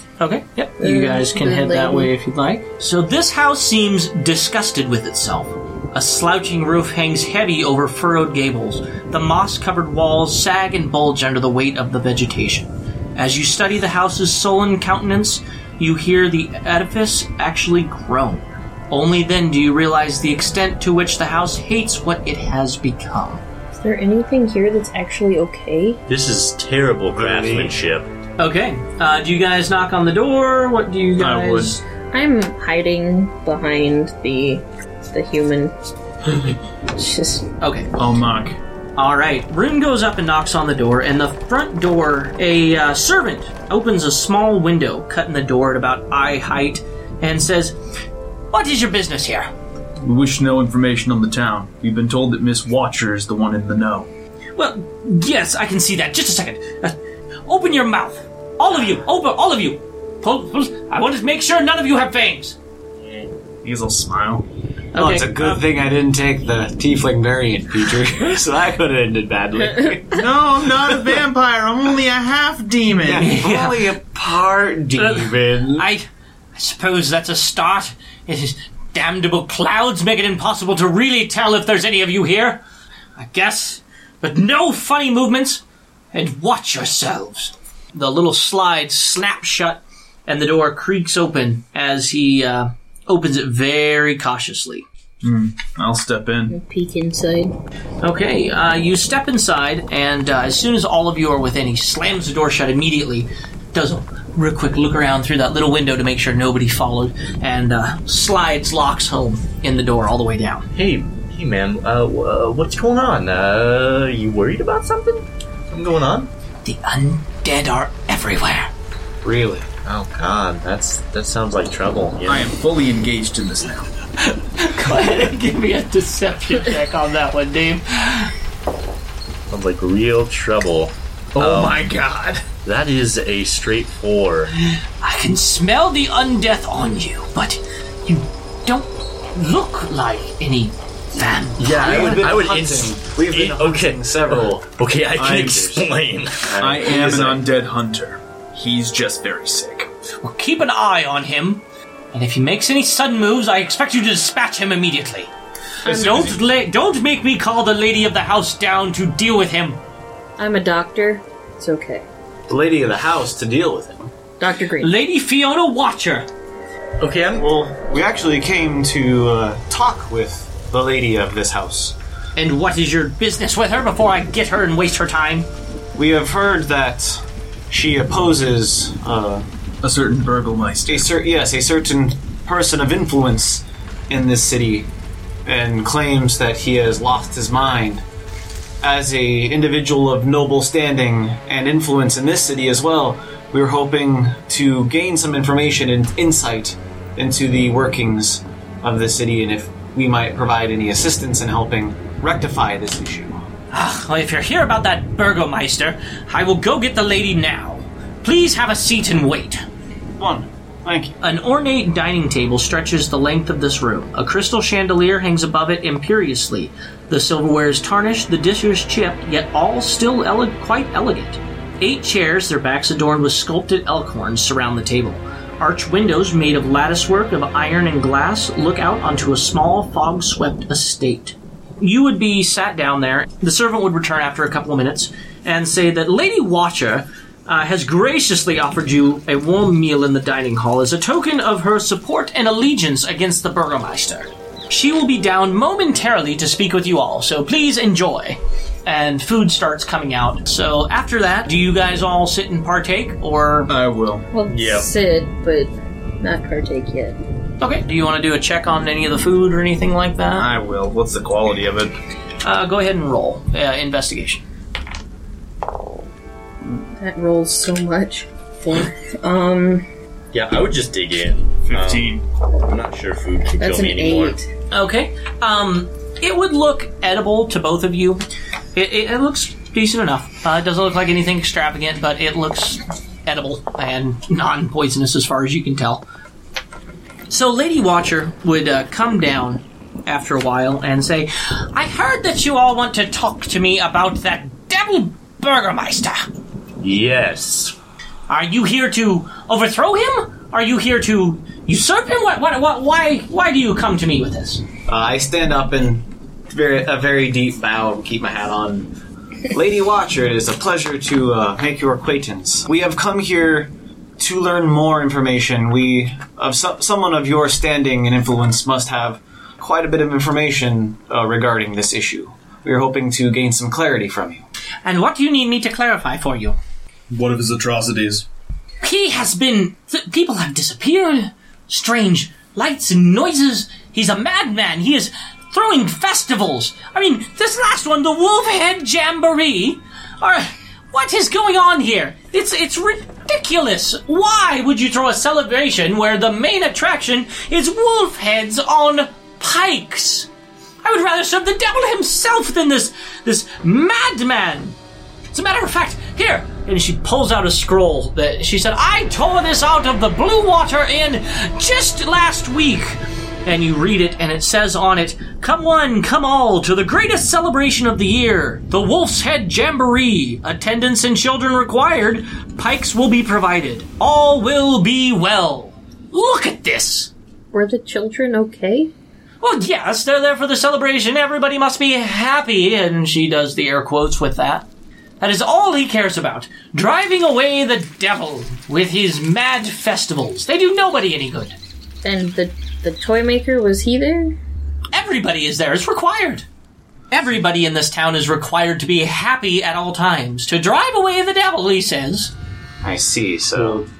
Okay, yep. You Uh, guys can good head that lady. way if you'd like. So this house seems disgusted with itself. A slouching roof hangs heavy over furrowed gables. The moss covered walls sag and bulge under the weight of the vegetation. As you study the house's sullen countenance, you hear the edifice actually groan. Only then do you realize the extent to which the house hates what it has become. Is there anything here that's actually okay? This is terrible craftsmanship. Okay. Uh, do you guys knock on the door? What do you guys? I would. I'm hiding behind the the human. It's just Okay. I'll knock. All right. Rune goes up and knocks on the door, and the front door, a uh, servant opens a small window cut in the door at about eye height, and says, "What is your business here?" We wish no information on the town. We've been told that Miss Watcher is the one in the know. Well, yes, I can see that. Just a second. Uh, open your mouth, all of you. Open, all of you. Pull, pull. I want to make sure none of you have fangs. Hazel smile. Oh, it's a Okay, good uh, thing I didn't take the tiefling variant feature, so that could have ended badly. No, I'm not a vampire. I'm only a half demon. yeah. Only a part demon. I, I suppose that's a start. It is damnable clouds make it impossible to really tell if there's any of you here. I guess. But no funny movements, and watch yourselves. The little slide snaps shut, and the door creaks open as he uh, opens it very cautiously. I'll step in. peek inside. Okay, uh, you step inside, and uh, as soon as all of you are within, he slams the door shut immediately, does a real quick look around through that little window to make sure nobody followed, and uh, slides locks home in the door all the way down. Hey, hey, man. Uh, w- uh, what's going on? Uh, you worried about something? Something going on? The undead are everywhere. Really? Oh God, that's that sounds like trouble. Yeah. I am fully engaged in this now. Go ahead and give me a deception check on that one, Dave. Sounds like real trouble. Um, Oh my god. That is a straight four. I can smell the undeath on you, but you don't look like any vampire. Yeah, I would. been I would. hunting. ins- We've been i- hunting several. Oh, okay, I can I explain. I am an undead hunter. He's just very sick. Well, keep an eye on him, and if he makes any sudden moves, I expect you to dispatch him immediately. soon as Don't he- la- don't make me call the lady of the house down to deal with him. I'm a doctor. It's okay. The lady of the house to deal with him. Doctor Green. Lady Fiona Watcher. Okay, I'm. Well, we actually came to uh, talk with the lady of this house. And what is your business with her before I get her and waste her time? We have heard that she opposes uh, A certain burglmeister. a cer- yes, a certain person of influence in this city and claims that he has lost his mind as a individual of noble standing and influence in this city as well. We were hoping to gain some information and insight into the workings of the city and if we might provide any assistance in helping rectify this issue. Well, if you're here about that burgomeister, I will go get the lady now. Please have a seat and wait. One. Thank you. An ornate dining table stretches the length of this room. A crystal chandelier hangs above it imperiously. The silverware is tarnished, the dishes chipped, yet all still ele- quite elegant. Eight chairs, their backs adorned with sculpted elk horns, surround the table. Arch windows made of latticework of iron and glass look out onto a small fog swept estate. You would be sat down there. The servant would return after a couple of minutes and say that Lady Watcher uh, has graciously offered you a warm meal in the dining hall as a token of her support and allegiance against the Burgomeister. She will be down momentarily to speak with you all, so please enjoy. And food starts coming out. So after that, do you guys all sit and partake, or I will. Well, Yep. sit, but not partake yet. okay? Do you want to do a check on any of the food or anything like that? I will. What's the quality of it? Uh, go ahead and roll uh, investigation. That rolls so much. Four. Um, Yeah, I would just dig in. Um, I'm not sure food can that's kill an me anymore. eight. Okay. Um, it would look edible to both of you. It, it, it looks decent enough. Uh, it doesn't look like anything extravagant, but it looks edible and non-poisonous as far as you can tell. So, Lady Watcher would uh, come down after a while and say, "I heard that you all want to talk to me about that devil Burgermeister. Yes. Are you here to overthrow him? Are you here to usurp him? What? What? what why? Why do you come to me with this?" Uh, I stand up and very a very deep bow and keep my hat on. Lady Watcher, it is a pleasure to uh, make your acquaintance. We have come here to learn more information. We of so- someone of your standing and influence must have quite a bit of information uh, regarding this issue. We are hoping to gain some clarity from you. And what do you need me to clarify for you? What of his atrocities? He has been. Th- people have disappeared. Strange lights and noises. He's a madman. He is throwing festivals. I mean, this last one, the Wolfhead Jamboree. Or what is going on here? It's it's ridiculous. Why would you throw a celebration where the main attraction is wolf heads on pikes? I would rather serve the devil himself than this this madman. As a matter of fact, here. And she pulls out a scroll that she said, I tore this out of the Blue Water Inn just last week. And you read it, and it says on it, Come one, come all, to the greatest celebration of the year, the Wolf's Head Jamboree. Attendance and children required. Pikes will be provided. All will be well. Look at this! Were the children okay? Well, yes, they're there for the celebration. Everybody must be happy. And she does the air quotes with that. That is all he cares about. Driving away the devil with his mad festivals. They do nobody any good. And the the toy maker was he there? Everybody is there. It's required. Everybody in this town is required to be happy at all times. To drive away the devil, he says. I see. So